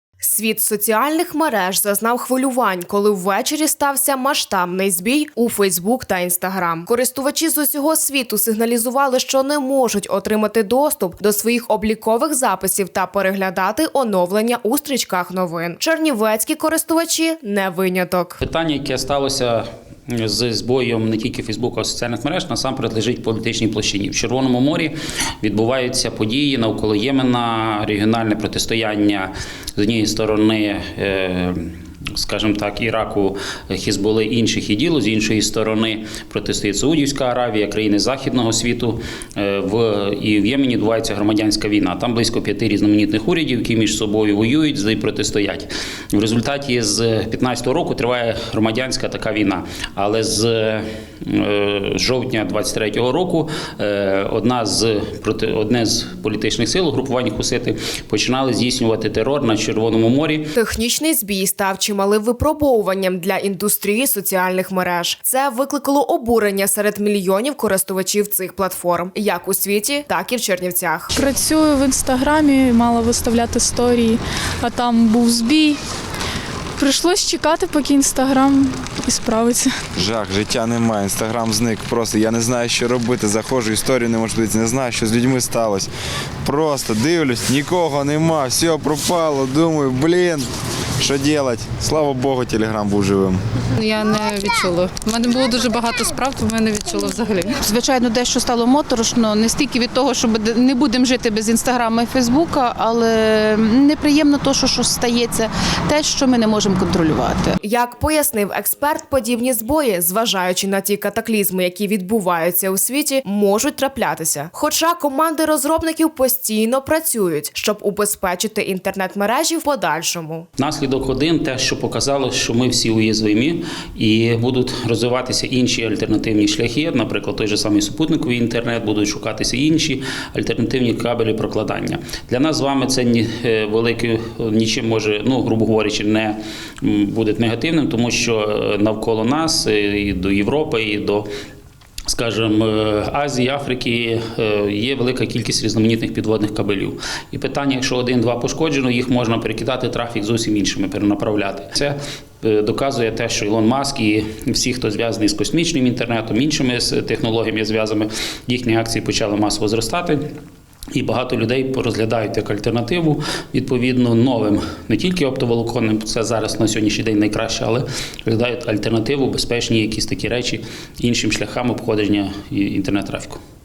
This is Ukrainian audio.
Світ соціальних мереж зазнав хвилювань, коли ввечері стався масштабний збій у Фейсбук та Інстаграм. Користувачі з усього світу сигналізували, що не можуть отримати доступ до своїх облікових записів та переглядати оновлення у стрічках новин. Чернівецькі користувачі не виняток. Питання, яке сталося з збоєм не тільки Фейсбуку, а соціальних мереж, насамперед лежить в політичній площині. В Червоному морі відбуваються події навколо Ємена, регіональне протистояння з однієї сторони. Скажімо так, Іраку, Хізболи інших іділ, з іншої сторони протистоїть Саудівська Аравія, країни західного світу. Е, В і в Ємені відбувається громадянська війна. Там близько п'яти різноманітних урядів, які між собою воюють і протистоять. В результаті з 15-го року триває громадянська така війна. Але з е, жовтня 23-го року е, одна з проти одне з політичних сил угрупування Хусити починали здійснювати терор на Червоному морі. Технічний збій став чималим випробовуванням для індустрії соціальних мереж. Це викликало обурення серед мільйонів користувачів цих платформ, як у світі, так і в Чернівцях. Працюю в інстаграмі, мала виставляти сторії, а там був збій. Прийшлось чекати, поки інстаграм і справиться. Жах, життя немає. Інстаграм зник. Просто я не знаю, що робити. Заходжу, історію не можу дивитися, не знаю, що з людьми сталося. Просто дивлюсь, нікого нема, все пропало. Думаю, блін, що робити? Слава Богу, телеграм був живим. Я не відчула. У мене було дуже багато справ, тому я не відчула взагалі. Звичайно, дещо стало моторошно, не стільки від того, що не будемо жити без інстаграма і Фейсбука, але неприємно то, що щось стається, те, що ми не можемо контролювати. Як пояснив експерт, подібні збої, зважаючи на ті катаклізми, які відбуваються у світі, можуть траплятися. Хоча команди розробників постійно працюють, щоб убезпечити інтернет-мережі в подальшому. Наслідок один те, що показало, що ми всі уязвимі і будуть розвиватися інші альтернативні шляхи, наприклад, той же самий супутниковий інтернет, будуть шукатися інші альтернативні кабелі прокладання. Для нас з вами це ні е, велике нічим може, ну грубо говорячи, не буде негативним, тому що е, навколо нас е, і до Європи, і до Скажімо, е, Азії, Африки е, є велика кількість різноманітних підводних кабелів. І питання, якщо один-два пошкоджено, їх можна перекидати трафік зовсім іншими, перенаправляти. Це доказує те, що Ілон Маск і всі, хто зв'язаний з космічним інтернетом, іншими технологіями зв'язаними, їхні акції почали масово зростати. І багато людей розглядають як альтернативу відповідно новим, не тільки оптоволоконним, це зараз на сьогоднішній день найкраще, але розглядають альтернативу, безпечні якісь такі речі іншим шляхам обходження інтернет-трафіку.